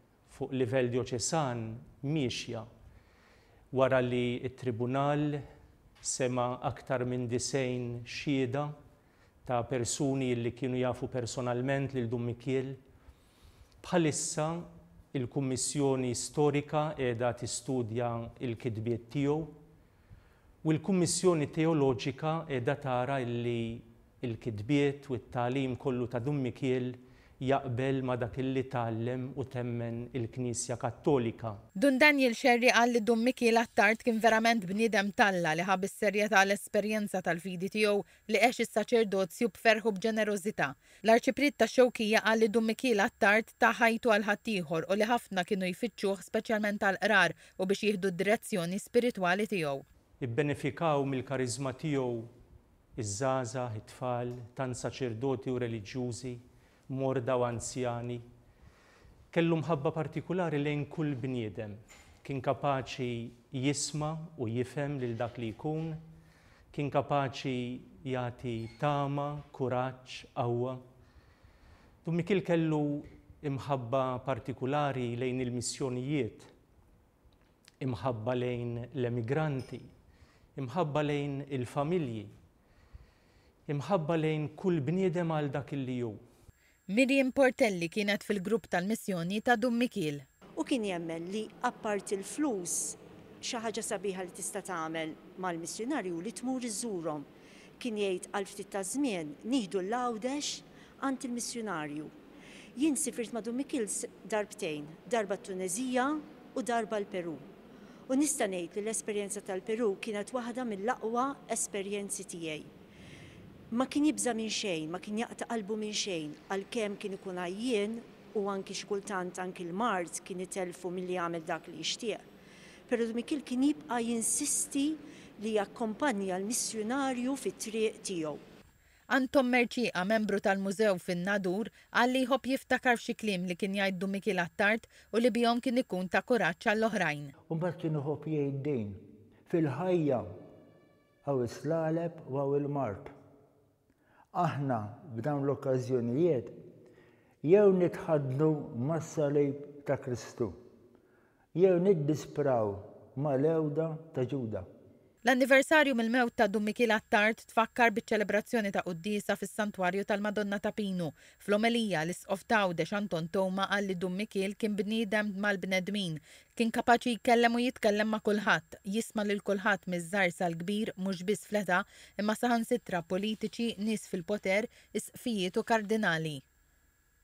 fuq livell djoċesan miexja wara li t-Tribunal sema' aktar minn 90 xhieda ta' persuni li kienu jafu personalment lil Dun Mikiel. Bħalissa il-Kummissjoni Storika qiegħda tistudja l-kitbiet tiegħu u l-Kummissjoni Teoloġika qiegħda tara li il-kitbiet u t-tagħlim kollu ta' Dun Mikiel jaqbel ma' dak li tgħallem u temmen il-Knisja Kattolika. Dun Daniel Scerri qal li Dun Mikiel Attard kien verament bniedem t'Alla li ħa bis-serjetà l-esperjenza tal-fidi tiegħu li għex is-saċerdozju b'ferħ u b'ġenerożità. L-Arċipriet tax-Xewkija qal li Dun Mikiel Attard ta ħajtu għal ħaddieħor u li ħafna kienu jfittxuh speċjalment għall-qrar u biex jieħdu d-direzzjoni spiritwali tiegħu. Ibbenefikaw mill-kariżma tiegħu iż-żgħażagħ, it-tfal, tant saċerdoti u reliġjużi, morda u anzjani. Kellu mħabba partikulari lejn kull bniedem. Kien kapaċi jisma' u jifhem lil dak li jkun. Kien kapaċi jagħti tama, kuraġġ, qawwa. Dun Mikiel kellu imħabba partikulari lejn il-missjonijiet. Imħabba lejn l-emigranti, imħabba lejn il-familji, imħabba lejn kull bniedem għal dak li hu. Miriam Portelli kienet fil-grupp tal-missjoni ta' Dun Mikiel. Hu kien jemmen li apparti l-flus, xi ħaġa sabiħa li tista' tagħmel mal-missjunarji hu li tmur iżżurhom. Kien jgħid, Għal ftit taż-żmien nieħdu 'l Għawdex għand il-missjunarju. Jien sifirt ma' Dun Mikils darbtejn, darba t-Tuneżija u darba l-Perù. U nista' ngħid li l-esperjenza tal-Perù kienet waħda mill-aqwa esperjenzi tiegħi. Ma kien jibża' minn xejn, ma kien jaqta' qalbu minn xejn, għalkemm kien ikun għajjien u anki xi kultant anki l-mard kien itellfu milli jagħmel dak li jixtieq. Pero Dmikiel kien jibqa' jinsisti li jakkompanja l-missjunarju fit-triq tiegħu. Anton Mercieqa, membru tal-Mużew fin-Nadur, qal li jħobb jiftakar f'xi kliem li kien jgħid Dumikil Attard u li bihom kien ikun ta' kuraġġ għall-oħrajn. U mbagħad kien iħobb jgħid din, Fil-ħajja hawn is-slaleb u hawn il-mard. Aħna, f'dawn l-okkażjonijiet, jew nitħaddnu mas-salib ta' Kristu, jew niddispraw mal-għewda ta' Ġuda. L-anniversarju mill-mewt ta' Dun Mikiel Attard tfakkar biċ-ċelebrazzjoni ta' quddiesa fis-Santwarju tal-Madonna ta' Pinu. Fl-omelija, l-Isqof t'Għawdex Anton Toma qal li Dun Mikiel kien bniedem mal-bnedmin, Kien kapaċi jkellem u jitkellem ma' kulħadd, jisma' lil kulħadd miż-żgħir sal-kbir mhux biss fl-età, imma saħansitra politiċi, nies fil-poter, isqfijiet u kardinali.